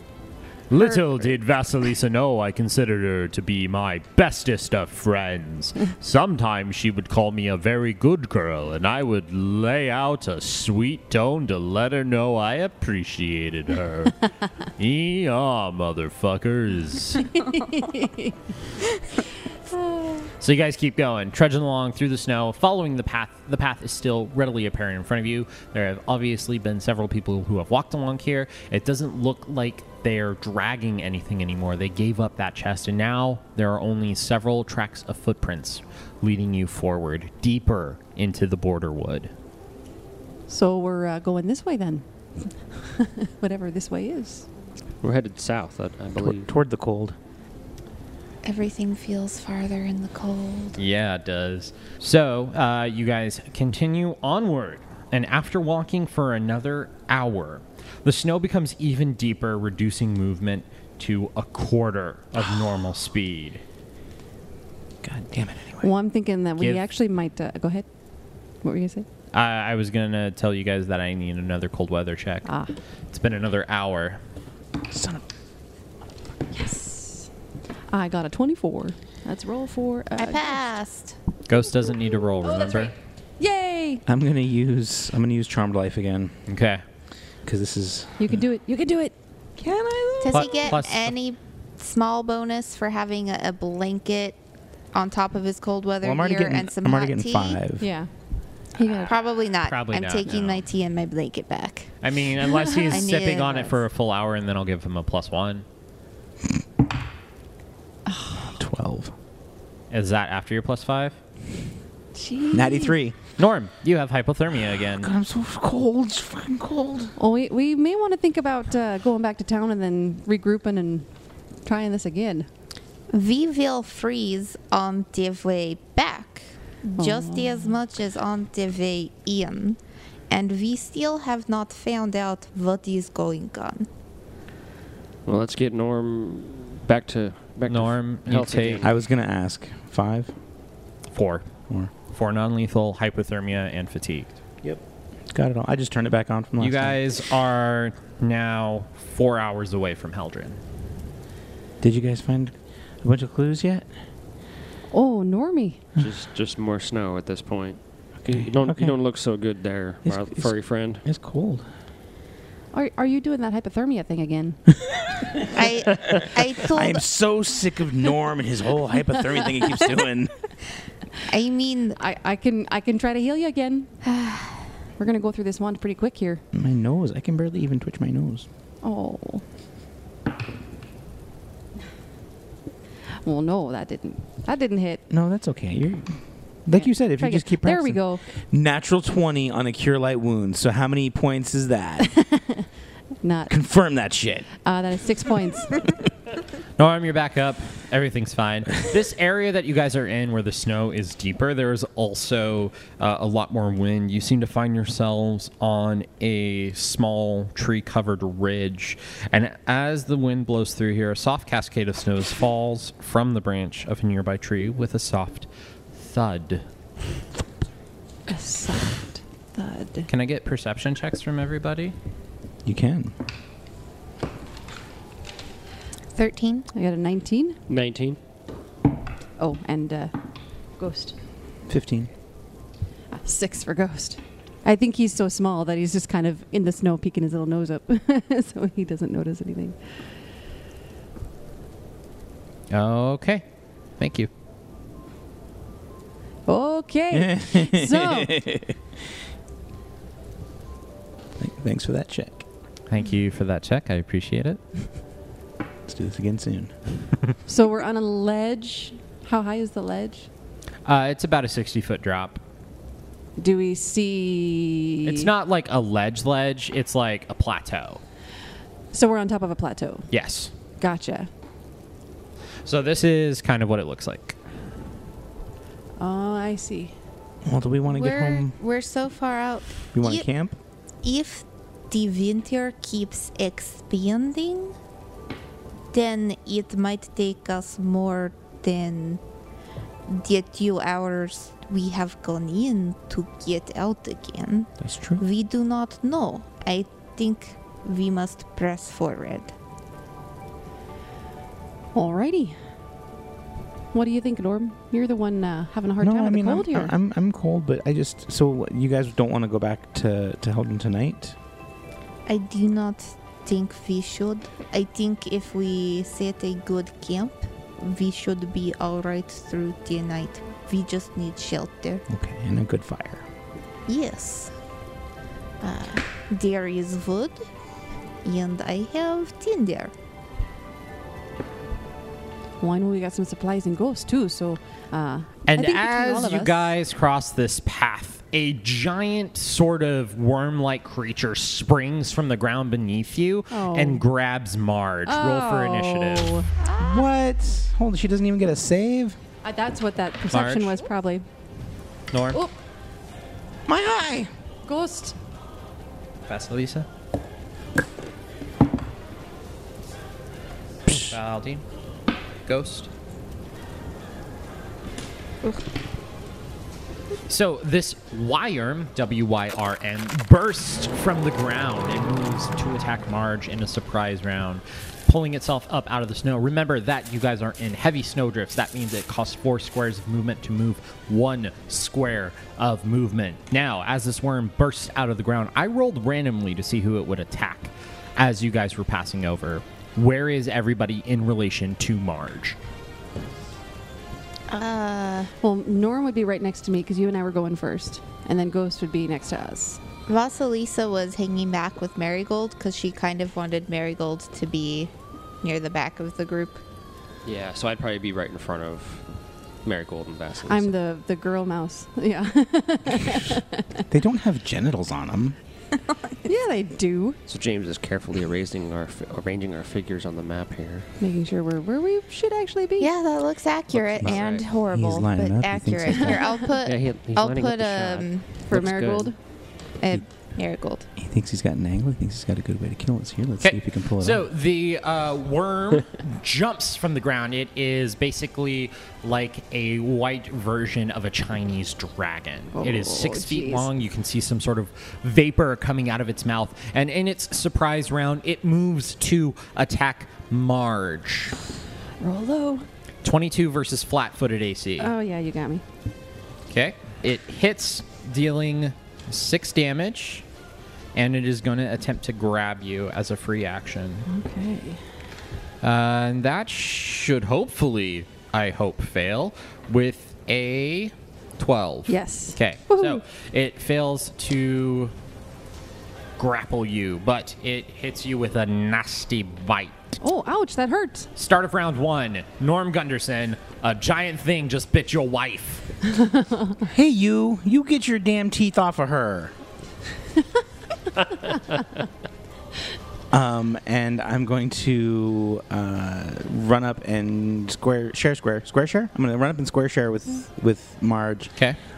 Little did Vasilisa know I considered her to be my bestest of friends. Sometimes she would call me a very good girl, and I would lay out a sweet tone to let her know I appreciated her. Eeyaw, motherfuckers. So you guys keep going, trudging along through the snow, following the path. The path is still readily apparent in front of you. There have obviously been several people who have walked along here. It doesn't look like they're dragging anything anymore. They gave up that chest, and now there are only several tracks of footprints leading you forward, deeper into the border wood. so we're uh, going this way then. Whatever this way is. We're headed south, I, I Tor- believe. toward the cold. Everything feels farther in the cold. Yeah, it does. So uh, you guys continue onward, and after walking for another hour, the snow becomes even deeper, reducing movement to a quarter of normal speed. God damn it! Anyway, Well, I'm thinking that we Give- actually might uh, go ahead. What were you gonna say? I, I was gonna tell you guys that I need another cold weather check. Ah. It's been another hour. Son of Yes. I got a 24. Let's roll for. Uh, I passed. Ghost doesn't need to roll. Remember? Yay! I'm gonna use I'm gonna use charmed life again Okay. because this is You can do it. You can do it. Can I? though? Does Plu- he get plus- any small bonus for having a, a blanket on top of his cold weather well, I'm already gear getting and some I'm already hot getting tea? five. Yeah. He got a- Probably not. Probably I'm not, taking no. my tea and my blanket back. I mean, unless he's I knew sipping it on it was. for a full hour, and then I'll give him a plus one. Twelve. Is that after your plus five? Jeez. Ninety three. Norm, you have hypothermia again. I'm so cold. It's fucking cold. Well, we, we may want to think about uh, going back to town and then regrouping and trying this again. We will freeze on the way back, just Oh. as much as on the way in, and we still have not found out what is going on. Well, let's get Norm back to back Norm, To you health take- again. I was gonna ask five Four. or Four non-lethal hypothermia and fatigue. got it all. I just turned it back on from last. You guys are now four hours away from Heldrin. time. Did you guys find a bunch of clues yet? Oh, Normie. just just more snow at this point. You- You don't Okay. you don't look so good there, It's- our it's- furry friend. It's cold. Are, are you doing that hypothermia thing again? I I told I I, am so sick of Norm and his whole hypothermia thing he keeps doing. mean I, I can I can try to heal you again. We're gonna go through this wand pretty quick here. My nose. I can barely even twitch my nose. Oh. Well, no, that didn't. That didn't hit. No, that's okay. You're like you said, if Try you just again. keep There we practicing. go. Natural 20 on a cure light wound. So how many points is that? Not. Confirm that shit. Uh, that is six points. Norm, you're back up. Everything's fine. this area that you guys are in, where the snow is deeper, there is also uh, a lot more wind. You seem to find yourselves on a small tree-covered ridge, and as the wind blows through here, a soft cascade of snows falls from the branch of a nearby tree with a soft thud. A soft thud. Can I get perception checks from everybody? You can. thirteen. I got a 19. Nineteen. Oh, and uh, ghost. 15. Uh, six for ghost. I think he's so small that he's just kind of in the snow peeking his little nose up, so he doesn't notice anything. Okay. Thank you. Okay. so Th- Thanks for that check. Thank you for that check. I appreciate it. Let's do this again soon. so we're on a ledge. How high is the ledge? Uh, it's about a 60 foot drop. Do we see? It's not like a ledge ledge, it's like a plateau. So we're on top of a plateau. Yes. Gotcha. So this is kind of what it looks like. Oh, I see. Well, do we want to get We're home? we're so far out. We want You- to camp? if the winter keeps expanding, then it might take us more than the two hours we have gone in to get out again. That's true. We do not know. I think we must press forward. Alrighty. What do you think, Norm? You're the one uh, having a hard no, time I with mean, the cold I'm, here. I'm, I'm cold, but I just. So what, you guys don't want to go back to, to Helden tonight? I do not think we should. I think if we set a good camp, we should be alright through the night. We just need shelter. Okay, and a good fire. Yes. Uh, there is wood, and I have tinder. Well, I know we got some supplies and ghosts too, so uh, I And think between all as of you us- guys cross this path, a giant sort of worm like creature springs from the ground beneath you Oh. and grabs Marge. Roll for initiative. Oh. What? Hold on, she doesn't even get a save? Uh, that's what that perception Marge? was probably. Norm, Oh, My eye! ghost. Vasilisa. Aldine. Ghost. So this Wyrm, W-Y-R-M, bursts from the ground and moves to attack Marge in a surprise round, pulling itself up out of the snow. Remember that you guys are in heavy snowdrifts. That means it costs four squares of movement to move one square of movement. Now, as this worm bursts out of the ground, I rolled randomly to see who it would attack as you guys were passing over. Where is everybody in relation to Marge? Well, Norm would be right next to me because you and I were going first, and then Ghost would be next to us. Vasilisa was hanging back with Marigold because she kind of wanted Marigold to be near the back of the group. Yeah, so I'd probably be right in front of Marigold and Vasily. I'm the the girl mouse. Yeah, They don't have genitals on them. yeah, they do. so James is carefully erasing our fi- arranging our figures on the map here. Making sure we're where we should actually be. Yeah, that looks accurate Looks about and right. horrible, He's but lining up, he thinks accurate. he's- Here, I'll Uh, put Yeah, he, he's I'll lining up put the shot. um for Looks good. Marigold. a Marigold. He thinks he's got an angle. He thinks he's got a good way to kill us. Here, let's see if he can pull it So off. the uh, worm jumps from the ground. It is basically like a white version of a Chinese dragon. it is six Oh, feet geez. long. You can see some sort of vapor coming out of its mouth. And in its surprise round, it moves to attack Marge. Roll low. 22 versus flat footed AC. Oh yeah, you got me. Okay. It hits, dealing six damage. And it is going to attempt to grab you as a free action. Okay. Uh, and that should hopefully, I hope, fail with a 12. Yes. Okay. Woohoo. So it fails to grapple you, but it hits you with a nasty bite. Oh, ouch! That hurts. Start of round one Norm Gunderson, a giant thing just bit your wife. hey, you, you get your damn teeth off of her. um, and I'm going to uh, run up and square share square square share. I'm going to run up and square share with with Marge. Okay.